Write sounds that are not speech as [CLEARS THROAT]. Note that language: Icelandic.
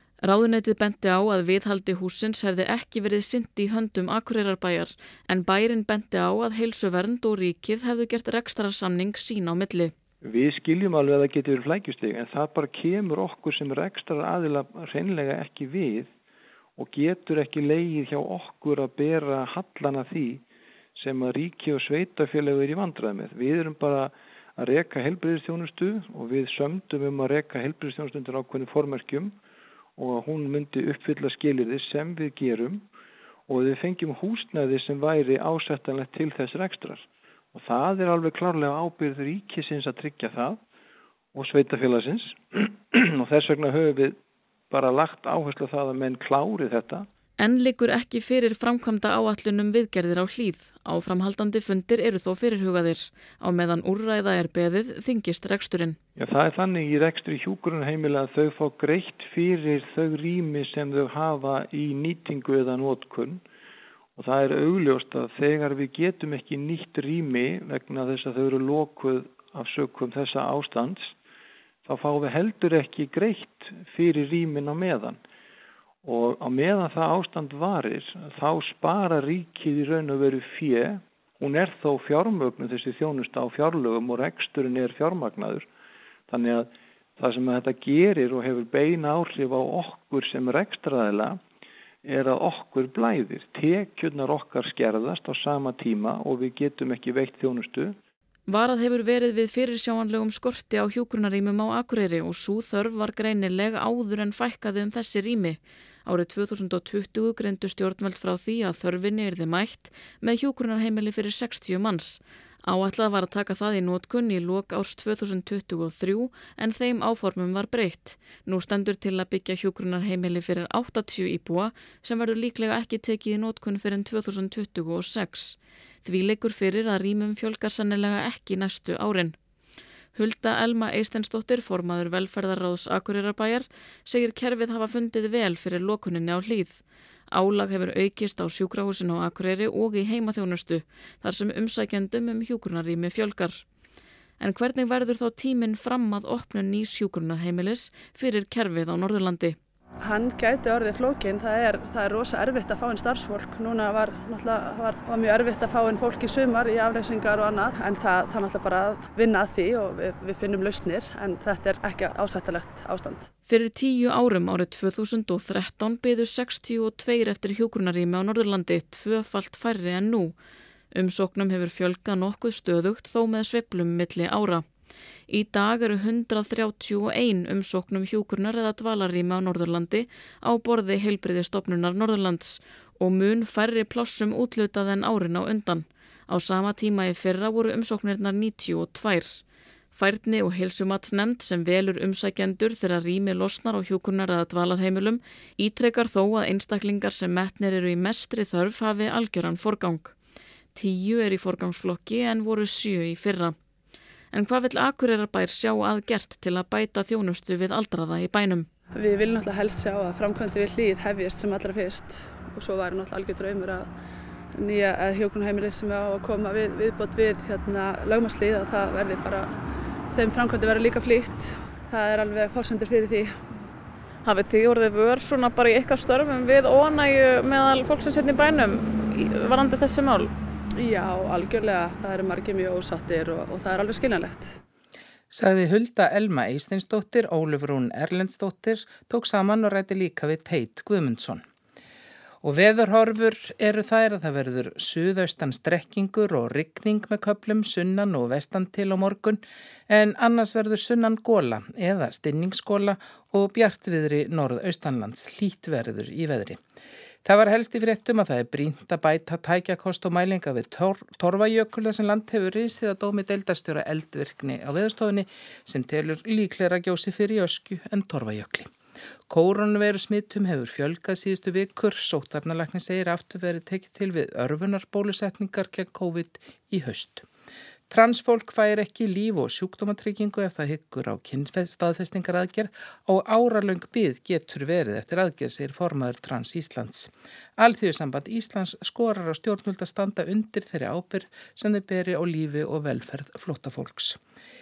Ráðunetið benti á að viðhaldi húsins hefði ekki verið syndi í höndum akureyrarbæjar en bærin benti á að heilsuvernd og ríkið hefðu gert rekstrarsamning sín á milli. Við skiljum alveg að það getur verið flækjustig en það bara kemur okkur sem rekstrar aðila reynlega ekki við og getur ekki leið hjá okkur að bera hallana því sem að ríki og sveitafélagi er í vandrað með. Við erum bara að reka helbriðistjónustu og við sömdum um að reka helbriðistjónustu undir ákveðinu formerkjum og hún myndi uppfylla skilirði sem við gerum og við fengjum húsnæði sem væri ásættanlegt til þess rekstrar. Og það er alveg klárlega ábyrður ríkisins að tryggja það og sveitafélagsins [CLEARS THROAT] og þess vegna höfum við bara lagt áherslu á það að menn klári þetta En likur ekki fyrir framkvæmda áallunum viðgerðir á hlýð. Áframhaldandi fundir eru þó fyrirhugaðir. Á meðan úrræða er beðið þingist reksturinn. Já, það er þannig í reksturi hjúkurunheimila að þau fá greitt fyrir þau rými sem þau hafa í nýtingu eða nótkunn. Og það er augljóst að þegar við getum ekki nýtt rými vegna þess að þau eru lokuð af sökum þessa ástands, þá fá við heldur ekki greitt fyrir rýmin á meðan og á meðan það ástand varir þá spara ríkið í raun og veru fjö hún er þó fjármögnu þessi þjónust á fjárlögum og reksturinn er fjármagnaður. Þannig að það sem þetta gerir og hefur beina áhrif á okkur sem rekstraðila er að okkur blæðir. Tekjurnar okkar skerðast á sama tíma og við getum ekki veitt þjónustu. Varað hefur verið við fyrirsjáanlegum skorti á hjókunarímum á Akureyri og svo þörf var greinileg áður en fækkaði um þessi rými Árið 2020 greindu stjórnveld frá því að þörfinni er þið mætt með hjókurunarheimili fyrir 60 manns. Áætlað var að taka það í nótkunn í lok árs 2023 en þeim áformum var breytt. Nú stendur til að byggja hjókurunarheimili fyrir 80 íbúa sem verður líklega ekki tekið í nótkunn fyrir 2026. Því leikur fyrir að rýmum fjölgar sannilega ekki næstu árin. Hulda Elma Eistensdóttir, formaður velferðarráðs Akureyrarbæjar, segir kerfið hafa fundið vel fyrir lokuninni á hlýð. Álag hefur aukist á sjúkrahúsinu á Akureyri og í heimaþjónustu þar sem umsækjandum um hjúgrunarými fjölgar. En hvernig verður þá tíminn fram að opna nýs hjúgrunarheimilis fyrir kerfið á Norðurlandi? Hann gæti orðið flókin, það er, það er rosa erfitt að fá einn starfsfólk. Núna var, var, var mjög erfitt að fá einn fólk í sumar í afreysingar og annað en það, það er náttúrulega bara að vinna að því og við, við finnum lausnir en þetta er ekki ásættalegt ástand. Fyrir tíu árum árið 2013 byðu 62 eftir hjókunarími á Norðurlandi, tvöfalt færri en nú. Umsóknum hefur fjölga nokkuð stöðugt þó með sveplum milli ára. Í dag eru 131 umsóknum hjúkurnar eða dvalarýma á Norðurlandi á borði heilbriði stopnunar Norðurlands og mun færri plossum útlutað en árin á undan. Á sama tíma í fyrra voru umsóknirnar 92. Færni og heilsumatsnemnd sem velur umsækjendur þegar rými losnar á hjúkurnar eða dvalarheimilum ítrekar þó að einstaklingar sem metnir eru í mestri þörf hafi algjöran forgang. Tíu er í forgangsflokki en voru sjö í fyrra. En hvað vil Akureyrarbær sjá að gert til að bæta þjónustu við aldraða í bænum? Við viljum náttúrulega helst sjá að framkvæmdi við hlýð hefjist sem allra fyrst og svo væri náttúrulega algjör draumur að nýja hjókunarheimilir sem er á að koma við, viðbót við hérna, lögmaslið að það verði bara, þeim framkvæmdi verði líka flýtt. Það er alveg fórsendur fyrir því. Hafið því orðið vör svona bara í ykkar störfum við óanægu meðal fólk sem setni bænum varandi þessi mál? Já, algjörlega. Það eru margir mjög ósattir og, og það er alveg skiljanlegt. Sagði Hulda Elma Eisteinsdóttir, Ólufrún Erlendsdóttir, tók saman og ræti líka við Teit Guðmundsson. Og veðurhorfur eru þær að það verður suðaustan strekkingur og ryggning með köplum sunnan og vestan til á morgun en annars verður sunnan góla eða stinningsgóla og bjartviðri norðaustanlands hlítverður í veðri. Það var helst í fréttum að það er brínt að bæta tækjakost og mælinga við tor Torfajökul sem land hefur risið að dómi deildarstjóra eldvirkni á veðurstofunni sem telur líklega gjósi fyrir ösku en Torfajökli. Kórunveru smittum hefur fjölgað síðustu vikur, sótvarnalagnin segir aftur verið tekið til við örfunar bólusetningar gegn COVID í haust. Transfólk fær ekki líf og sjúkdómatryggingu ef það hyggur á kynstaðfestingar aðgerð og áralöng byð getur verið eftir aðgerð sér formaður Trans Íslands. Alþjóðsamband Íslands skorar á stjórnvöld að standa undir þeirri ábyrð sem þau beri á lífi og velferð flótafólks.